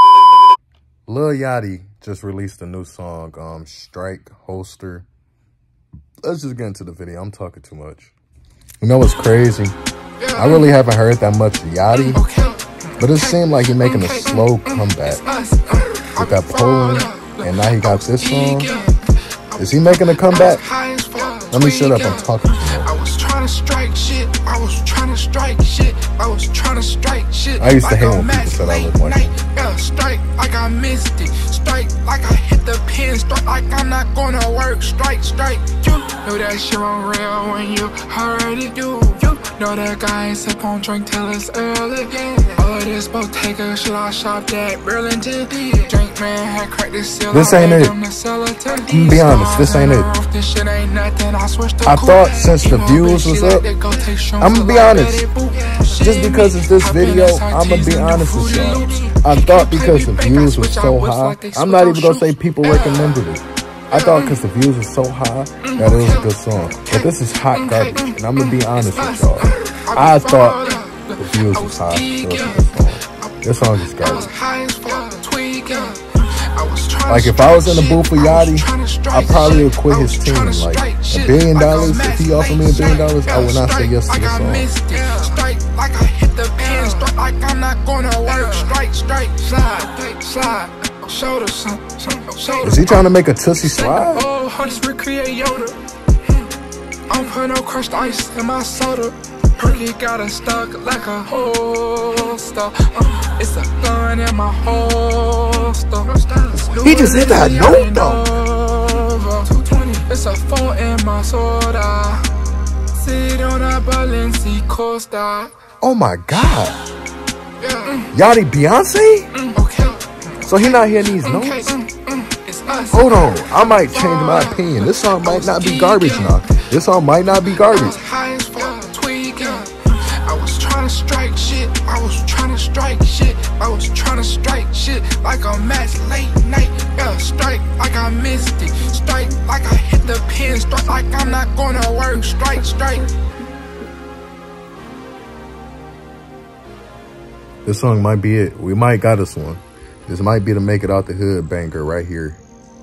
Lil Yachty just released a new song, um, Strike Holster. Let's just get into the video. I'm talking too much. You know what's crazy? I really haven't heard that much Yachty, but it seemed like he's making a slow comeback. With that Poland, and now he got this song. Is he making a comeback? Let me shut up. I'm talking. I was trying to strike shit. I was trying to strike shit. I was trying to strike shit. I used to hate when people said I look like Yeah, strike like I missed it. Strike like I hit the pin. Strike like I'm not gonna work. Strike, strike. You know that shit won't real when you already do. You know that guy ain't sip on drink till it's early. Yeah. Of this Bottega shit I shopped at Burlington. Drink man had cracked this ain't it. I'm be honest, this ain't it. This shit ain't nothing. I thought since the views was up, I'm gonna be honest. Just because it's this video, I'm gonna be honest with y'all. I thought because the views were so high, I'm not even gonna say people recommended it. I thought because the views were so high that it was a good song. But this is hot garbage, and I'm gonna be honest with y'all. I thought the views was high. This song is garbage. Like if I was in the booth for Yachty, I probably would quit his team. Like a billion dollars, if he offered me a billion dollars, I would not say yes to the song. Like I hit the pin, strike like I'm not gonna work. Strike, strike, slide, slide. Shoulder, shoulder. Is he trying to make a Toosie slide? Oh, how just recreate Yoda. I don't put no crushed ice in my soda. Perky got a stuck like a holster. Uh, it's a gun in my holster. He just hit that note though. It's a phone in my soda. Sit on a Balenci Costa. Oh my god. Yachty Beyonce? Mm. Okay. So he not hearing these mm. notes? Mm. Hold on, I might change my opinion. This song might not be garbage now. This song might not be garbage. I was trying to strike shit. I was trying to strike shit. I was trying to strike shit like a match late night. Yeah, strike like I missed it. Strike like I hit the pin. Strike like I'm not gonna work. Strike, strike. This song might be it. We might got us one. This might be the make it out the hood banger right here.